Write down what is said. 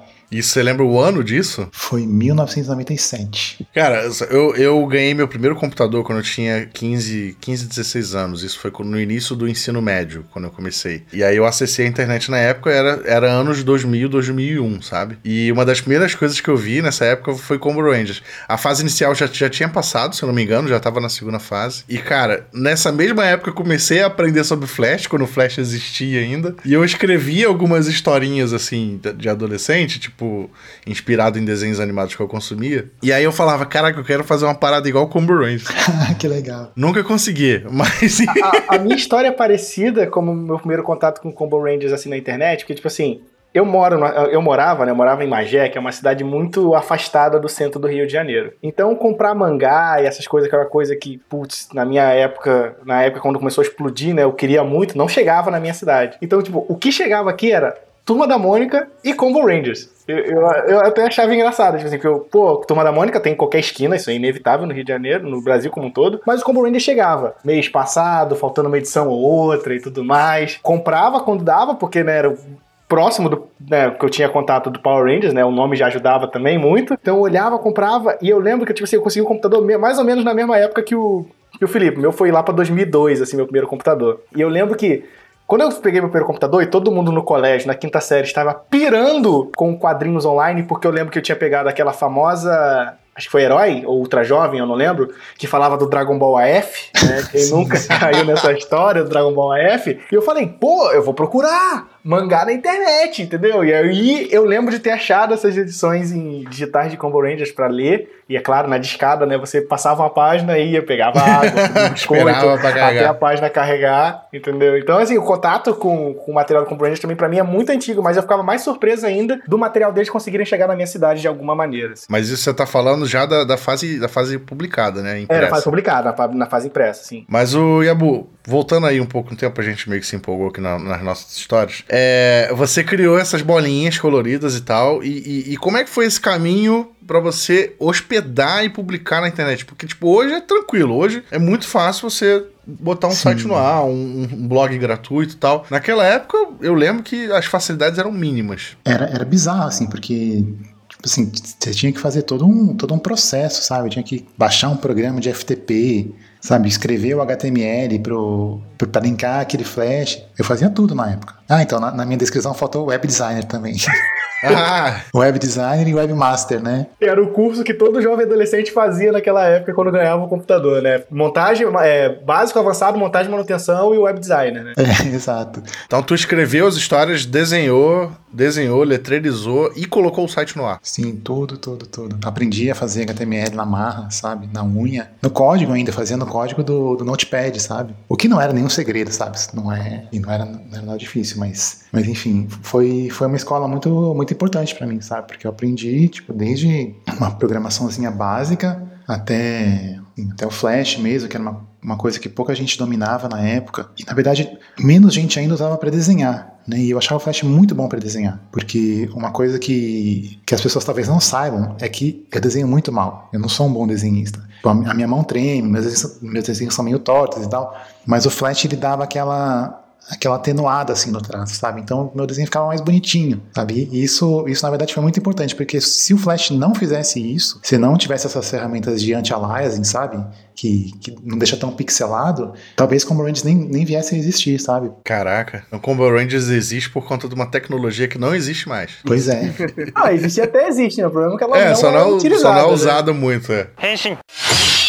E você lembra o ano disso? Foi 1997. Cara, eu, eu ganhei meu primeiro computador quando eu tinha 15, 15, 16 anos. Isso foi no início do ensino médio, quando eu comecei. E aí eu acessei a internet na época, era, era anos 2000, 2001, sabe? E uma das primeiras coisas que eu vi nessa época foi Combo Rangers. A fase inicial já, já tinha passado, se eu não me engano, já tava na segunda fase. E, cara, nessa mesma época eu comecei a aprender sobre Flash, quando o Flash existia ainda. E eu escrevia algumas historinhas, assim, de adolescente, tipo, inspirado em desenhos animados que eu consumia. E aí eu falava, caraca, eu quero fazer uma parada igual Combo Rangers. que legal. Nunca consegui, mas... a, a, minha história é parecida como meu primeiro contato com Combo Rangers, assim, na internet, porque, tipo assim, eu moro, eu morava, né? Eu morava em Magé, que é uma cidade muito afastada do centro do Rio de Janeiro. Então, comprar mangá e essas coisas, que era uma coisa que, putz, na minha época, na época quando começou a explodir, né? Eu queria muito, não chegava na minha cidade. Então, tipo, o que chegava aqui era Turma da Mônica e Combo Rangers. Eu, eu, eu, até achava engraçado, tipo assim, que eu, pô, Turma da Mônica tem em qualquer esquina, isso é inevitável no Rio de Janeiro, no Brasil como um todo, mas o Combo Ranger chegava mês passado, faltando uma edição ou outra e tudo mais. Comprava quando dava, porque, né, era próximo do, né, que eu tinha contato do Power Rangers, né, o nome já ajudava também muito. Então eu olhava, comprava, e eu lembro que, tipo assim, eu consegui um computador mais ou menos na mesma época que o, que o Felipe. Meu foi lá pra 2002, assim, meu primeiro computador. E eu lembro que quando eu peguei meu primeiro computador e todo mundo no colégio, na quinta série, estava pirando com quadrinhos online, porque eu lembro que eu tinha pegado aquela famosa acho que foi Herói, ou Ultra Jovem, eu não lembro, que falava do Dragon Ball AF, né? Quem nunca caiu nessa história do Dragon Ball AF. E eu falei, pô, eu vou procurar mangá na internet, entendeu? E aí eu lembro de ter achado essas edições em digitais de Combo Rangers para ler. E é claro, na discada, né? Você passava uma página e ia, pegava água, biscoito, até a página carregar, entendeu? Então, assim, o contato com, com o material do Combo Rangers também para mim é muito antigo, mas eu ficava mais surpreso ainda do material deles conseguirem chegar na minha cidade de alguma maneira. Assim. Mas isso você tá falando já da, da, fase, da fase publicada, né? Impressa. É, na fase publicada, na, na fase impressa, sim. Mas o Yabu, voltando aí um pouco no tempo, a gente meio que se empolgou aqui na, nas nossas histórias. É, você criou essas bolinhas coloridas e tal. E, e, e como é que foi esse caminho para você hospedar e publicar na internet? Porque, tipo, hoje é tranquilo. Hoje é muito fácil você botar um Sim. site no ar, um, um, blog gratuito e tal. Naquela época, eu lembro que as facilidades eram mínimas. Era, era bizarro, assim, porque tipo assim, você tinha que fazer todo um, todo um processo, sabe? Eu tinha que baixar um programa de FTP, sabe? Escrever o HTML para linkar aquele flash. Eu fazia tudo na época. Ah, então na, na minha descrição faltou web designer também. Ah. Web designer e webmaster, né? Era o curso que todo jovem adolescente fazia naquela época quando ganhava o um computador, né? Montagem, é, básico, avançado, montagem, manutenção e web designer, né? É, exato. Então tu escreveu as histórias, desenhou, desenhou, letreirizou e colocou o site no ar. Sim, tudo, tudo, tudo. Aprendi a fazer HTML na marra, sabe? Na unha. No código ainda, fazendo o código do, do Notepad, sabe? O que não era nenhum segredo, sabe? Não, é, não, era, não era nada difícil, mas, mas enfim, foi, foi uma escola muito, muito importante para mim, sabe? Porque eu aprendi, tipo, desde uma programaçãozinha básica até, até o Flash mesmo, que era uma, uma coisa que pouca gente dominava na época. E, na verdade, menos gente ainda usava para desenhar. Né? E eu achava o Flash muito bom para desenhar. Porque uma coisa que, que as pessoas talvez não saibam é que eu desenho muito mal. Eu não sou um bom desenhista. A minha mão treme, meus desenhos são meio tortos e tal. Mas o Flash, ele dava aquela aquela atenuada assim no traço, sabe? Então meu desenho ficava mais bonitinho, sabe? E isso, isso na verdade foi muito importante, porque se o Flash não fizesse isso, se não tivesse essas ferramentas de anti-aliasing, sabe? Que, que não deixa tão pixelado, talvez Combo Rangers nem, nem viesse a existir, sabe? Caraca, o Combo Rangers existe por conta de uma tecnologia que não existe mais. Pois é. ah, existe até existe, né? O problema é que ela é, não só é não, utilizada. Só não é né? usado muito, é.